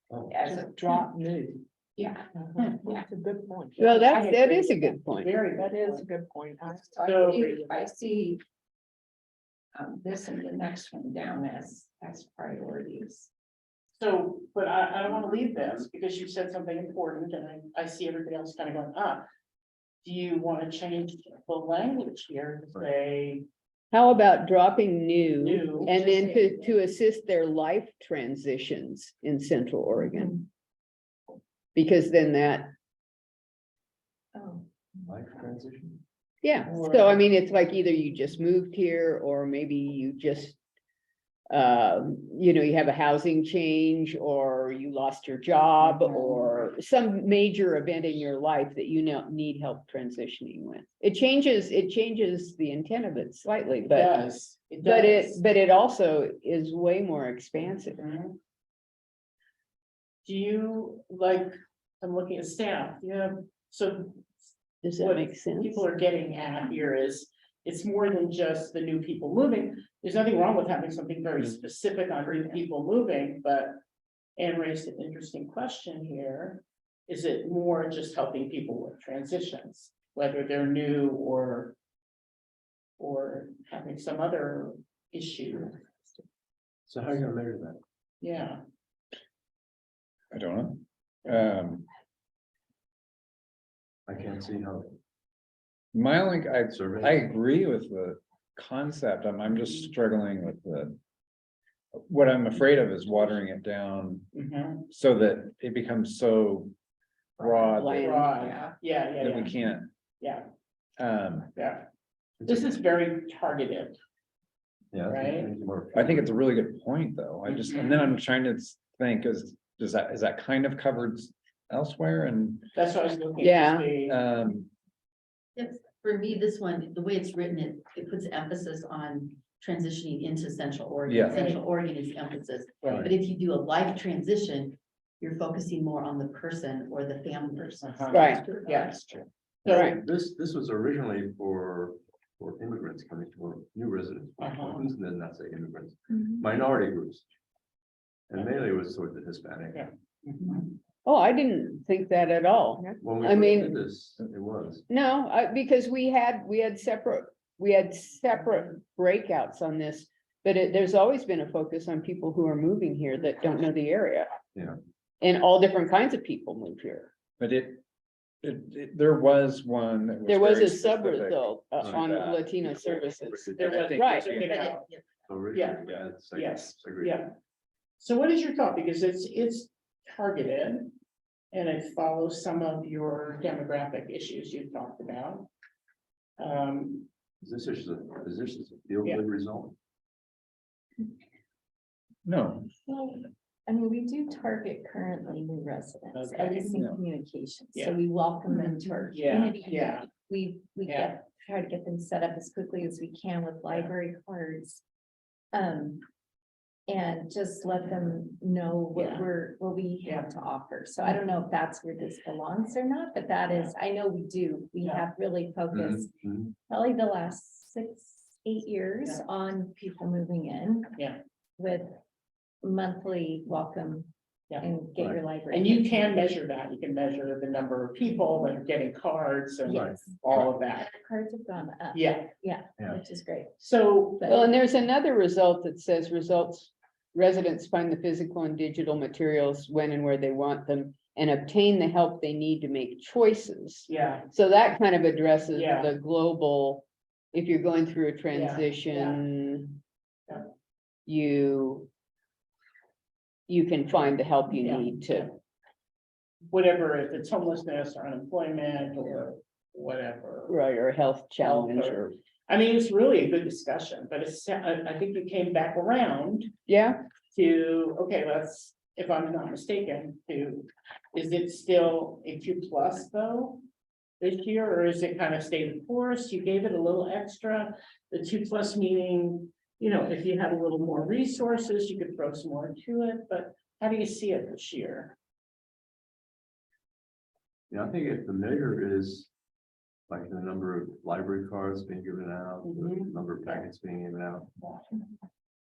Oh, As a drop new. Yeah. That's a good point. Mm-hmm. Well, I that, that agree. is a good point. Very, that is a good point. I- So I So- see- I see. Um, this and the next one down as, as priorities. So, but I, I don't wanna leave this, because you said something important, and I, I see everybody else kinda going, ah. Do you wanna change the language here to say How about dropping new new? and then to, to assist their life transitions in central Oregon? Because then that, Oh. Life transition? yeah, so I Or- mean, it's like either you just moved here or maybe you just. Um, you know, you have a housing change or you lost your job or some major event in your life that you now need help transitioning with. It changes, it changes the intent of it slightly, but. Does, it But it, does. but it also is way more expansive. Mhm. Do you, like, I'm looking at staff, you have, so Does that What make sense? people are getting at here is, it's more than just the new people moving. There's nothing wrong with having something very Mhm. specific on new people moving, but Anne raised an interesting question here. Is it more just helping people with transitions, whether they're new or or having some other issue? So how are you gonna measure that? Yeah, I don't know. Um, I can't see how. my only, I, Survey. I agree with the concept. I'm, I'm just struggling with the. What I'm afraid of is watering it down mhm. so that it becomes so broad Like- that- Broad. Yeah. yeah, yeah, that we yeah, can't, yeah, um, yeah. This is very targeted. Yeah. I think right? we need more- I think it's a really good point, though. I just, and then Mm-hmm. I'm trying to think, is, does that, is that kind of covered elsewhere and, That's what I was looking. to Yeah. see. um, It's, for me, this one, the way it's written, it, it puts emphasis on transitioning into Central Oregon. Yeah. Central Oregon is the emphasis, Right. but if you do a life transition, you're focusing more on the person or the family person. Uh-huh. Right. Yeah, that's true. So, Right. This, this was originally for, for immigrants coming to, or new residents, Uh-huh. who's then not say immigrants, Mm-hmm. minority groups. And mainly it was sort of the Hispanic. Yeah. Oh, I didn't think that at all. When we I first mean- did This, it was. No, I, because we had, we had separate, we had separate breakouts on this. But it, there's always been a focus on people who are moving here that don't know the area. Yeah. And all different kinds of people move here. but it. It, it- there was one. that There was very a sub specific. result uh, to on that. Latino services. There was- Right. Yeah. Originally, we Yeah. had segments, Yes. segregation. Yeah. So what is your thought? Because it's, it's targeted. And it follows some of your demographic issues you've talked about. Um, Is This is, a- is this is a field Yeah. good result? No, Well, I mean, we do target currently new residents, at Okay. least in Yeah. communication, Yeah. so we welcome them to our Yeah, community. yeah. We, we Yeah. get, try to get them set up as quickly as we can with library cards. Um, and just let them know what Yeah. we're, what we Yeah. have to offer, so I don't know if that's where this belongs or not, but that is, I know we do, we Yeah. have really focused Mhm. probably the last six, eight years Yeah. on people moving in. Yeah. With monthly welcome Yeah. and get your library. and you can measure that. You can measure the number of people and getting cards and Yes, all of that. cards have gone up, Yeah, Yeah. which is great. so. but- Well, and there's another result that says results, residents find the physical and digital materials when and where they want them and obtain the help they need to make choices. Yeah, So that kind of addresses Yeah. the global, if you're going through a transition. Yeah. You. You can find the help you Yeah. need to, whatever, if it's homelessness or unemployment or whatever. right, or health challenge or- or, I mean, it's really a good discussion, but it's, I, I think you came back around yeah, to, okay, let's, if I'm not mistaken, to, is it still a two plus though? This year, or is it kind of stayed the course? You gave it a little extra, the two plus meaning, you know, if you had a little more resources, you could throw some more into it, but how do you see it this year? Yeah, I think if the measure is like the number of library cards being given out, the Mhm. number of packets being given out.